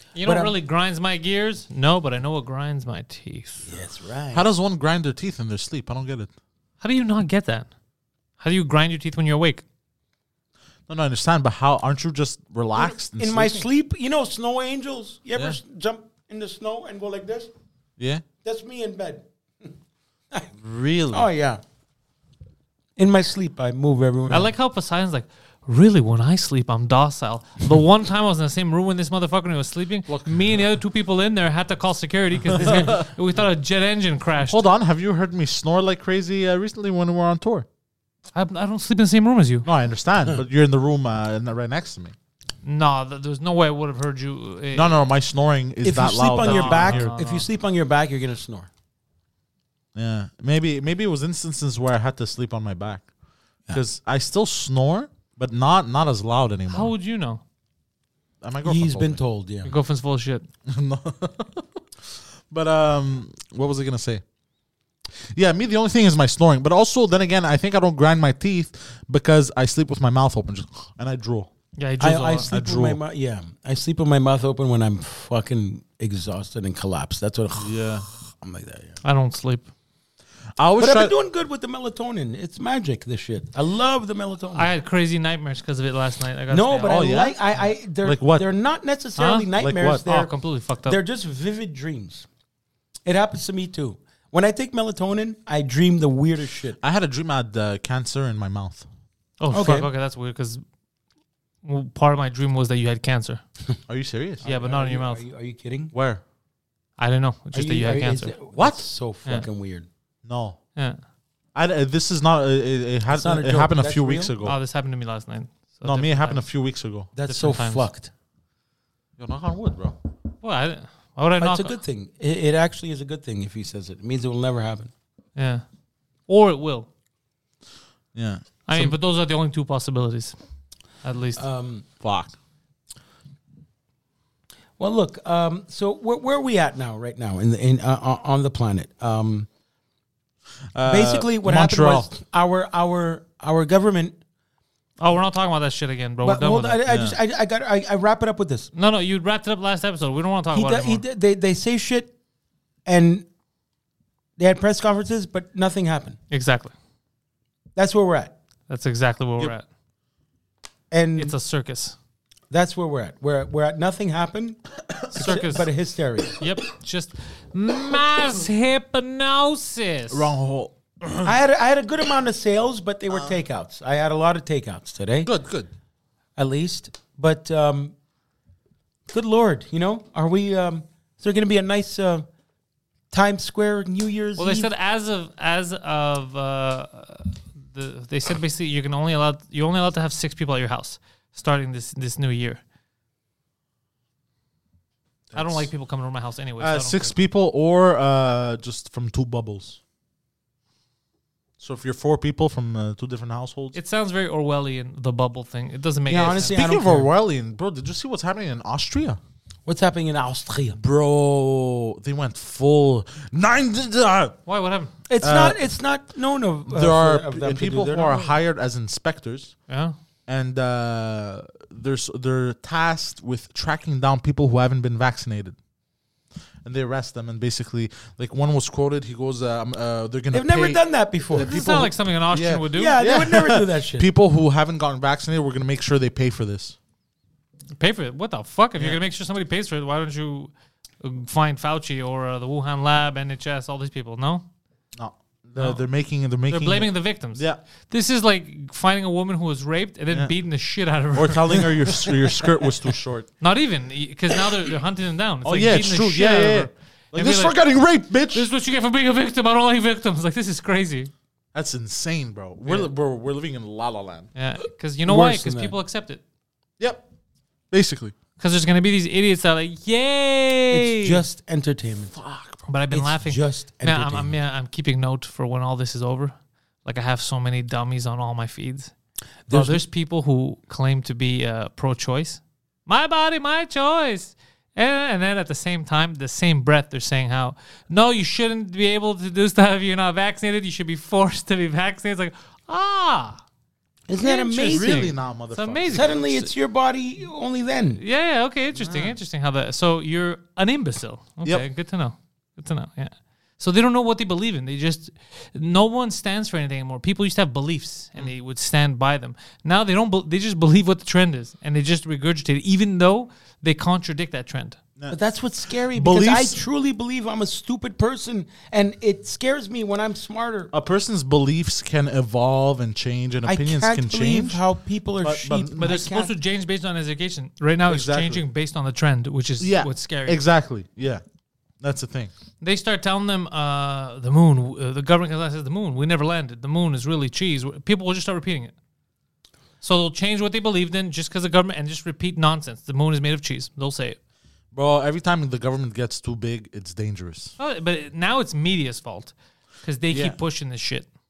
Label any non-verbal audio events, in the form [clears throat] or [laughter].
You But know what I'm- really grinds my gears? No, but I know what grinds my teeth. That's right. How does one grind their teeth in their sleep? I don't get it. How do you not get that? How do you grind your teeth when you're awake? No, no, I understand. But how? Aren't you just relaxed and in my sleeping? sleep, you know, snow angels. You ever Yeah. s- jump in the snow and go like this? Yeah, That's me in bed. really. Oh yeah. In my sleep, I move everyone. I like how Poseidon's like, really, when I sleep, I'm docile. The [laughs] one time I was in the same room with this motherfucker and he was sleeping, me and the other two people in there had to call security because [laughs] we thought a jet engine crashed. Hold on. Have you heard me snore like crazy uh, recently when we were on tour? I, I don't sleep in the same room as you. No, I understand. but you're in the room uh, and right next to me. No, th- there's no way I would have heard you. eh, No, no, my snoring is if you that sleep loud. on that your you can back, hear it. if you sleep on your back, you're gonna snore. Yeah, maybe maybe it was instances where I had to sleep on my back because I still snore, but not not as loud anymore. How would you know? And my girlfriend He's told been me. told, yeah. Your girlfriend's full of shit. But um, what was I gonna say? Yeah, me. The only thing is my snoring. But also, then again, I think I don't grind my teeth because I sleep with my mouth open, just, [sighs] and I drool. Yeah, I, he drools a I lot. sleep with drool. my mouth. Yeah, I sleep with my mouth open when I'm fucking exhausted and collapsed. That's what Yeah, [sighs] I'm like that. Yeah. I don't sleep. I always But I've try. been doing good with the melatonin. It's magic. This shit. I love the melatonin. I had crazy nightmares because of it last night. I got no, but Oh, I yeah? like. I, I they're Like what? they're not necessarily Huh? Like nightmares. what? oh, They're completely fucked up. They're just vivid dreams. It happens to me too. When I take melatonin, I dream the weirdest shit. I had a dream I had uh, cancer in my mouth. Oh, Okay. fuck. Okay, that's weird because part of my dream was that you had cancer. Are you serious? Yeah, but not in your mouth. Are you, are you kidding? Where? I don't know. It's just Are that you are had is cancer. that- What? that's so fucking weird. No. yeah. I, uh, this is not. Uh, it it, had, not a it joke. happened a That's few real? weeks ago. Oh, this happened to me last night. So no, me. It different happened a times. few weeks ago. That's so Different times. fucked. Yo, knock on wood, bro. Well, I, didn't- why would I But not? it's a good thing. It, it actually is a good thing if he says it. It means it will never happen. Yeah. Or it will. Yeah. I mean, but those are the only two possibilities, at least. Um, Fuck. well, look. Um, so where, where are we at now? Right now, in the in uh, uh, on the planet. Um, Uh, basically, what Montreal. happened was our our our government. oh, we're not talking about that shit again, bro. But we're done hold with on, I, that. I just I, I got I, I wrap it up with this. no, no, you wrapped it up last episode. We don't want to talk he, about do- it. he anymore. do- they they say shit, and they had press conferences, but nothing happened. Exactly. That's where we're at, That's exactly where we're at. and It's a circus. that's where we're at. We're we're at nothing happened, Circus. but a hysteria. Yep, just mass hypnosis. wrong hole. [clears throat] Uh. I had a, I had a good amount of sales, but they were takeouts. I had a lot of takeouts today, Good. Good. at least. But um, good lord, you know, are we? Um, is there going to be a nice uh, Times Square New Year's? Well, they Eve? said as of as of uh, the they said basically you can only allow you're only allowed to have six people at your house starting this this new year. I don't like people coming to my house anyway. so I Uh, don't six care. people or uh, just from two bubbles. So if you're four people from uh, two different households. It sounds very Orwellian, the bubble thing. It doesn't make Yeah, any honestly, sense. I Speaking don't of care. Orwellian, bro, did you see what's happening in Austria? what's happening in Austria? Bro, they went full nine. uh, Why? What happened? It's not. It's not known of. uh, there for- are of p- them to do people their who are numbers. hired as inspectors, Yeah. and uh, they're s- they're tasked with tracking down people who haven't been vaccinated, and they arrest them. And basically, like one was quoted, he goes, um, uh, "They're gonna." They've never pay- done that before. This sounds like something an Austrian yeah. would do. yeah, they would never do that shit. [laughs] people who haven't gotten vaccinated, we're gonna make sure they pay for this. Pay for it. What the fuck? If you're gonna make sure somebody pays for it, why don't you uh, find Fauci or uh, the Wuhan lab, NHS, all these people? No. No, they're, they're making they're making They're blaming the victims. Yeah. This is like finding a woman who was raped and then beating the shit out of her. or telling her your s- your skirt was too short. [laughs] Not even, because now they're, they're hunting them down. It's Oh like yeah, beating it's the true. shit Yeah, out yeah. of yeah. her. Like And this be is for like, getting raped, bitch. this is what you get for being a victim. I don't like victims. Like, this is crazy. That's insane, bro. We're, li- bro. we're living in la la land. Yeah, because you know why? Worse Because than that. people accept it. Yep. Basically. Because there's gonna be these idiots that are like, yay! It's just entertainment. but I've been it's laughing. just Man, I'm, I'm, entertainment. yeah, I'm keeping note for when all this is over. Like I have so many dummies on all my feeds. Bro, There's- there's, people who claim to be uh, pro-choice. My body, my choice. And, and then at the same time, the same breath, they're saying how no, you shouldn't be able to do stuff if you're not vaccinated. You should be forced to be vaccinated. It's like ah, Isn't that Interesting. amazing? Really now, motherfucker. it's amazing. Suddenly, it's your body only then. Yeah, yeah, okay, interesting, interesting. How that? So you're an imbecile. Okay, Yep. good to know. Good to know. Yeah. So they don't know what they believe in. They just no one stands for anything anymore. People used to have beliefs and they would stand by them. Now they don't. Be, they just believe what the trend is and they just regurgitate, it, even though they contradict that trend. But that's what's scary because Beliefs- I truly believe I'm a stupid person, and it scares me when I'm smarter. A person's beliefs can evolve and change, and opinions I can't can believe change. how people are But- but- sheep. But I they're supposed to can't. change based on education. Right now, Exactly. it's changing based on the trend, which is yeah, what's scary. Exactly. Yeah, that's the thing. they start telling them uh, the moon. Uh, the government comes out and says the moon. We never landed. The moon is really cheese. People will just start repeating it. So they'll change what they believed in just because the government and just repeat nonsense. The moon is made of cheese. They'll say it. Bro, every time the government gets too big, it's dangerous. Oh, But now it's media's fault because they keep pushing this shit.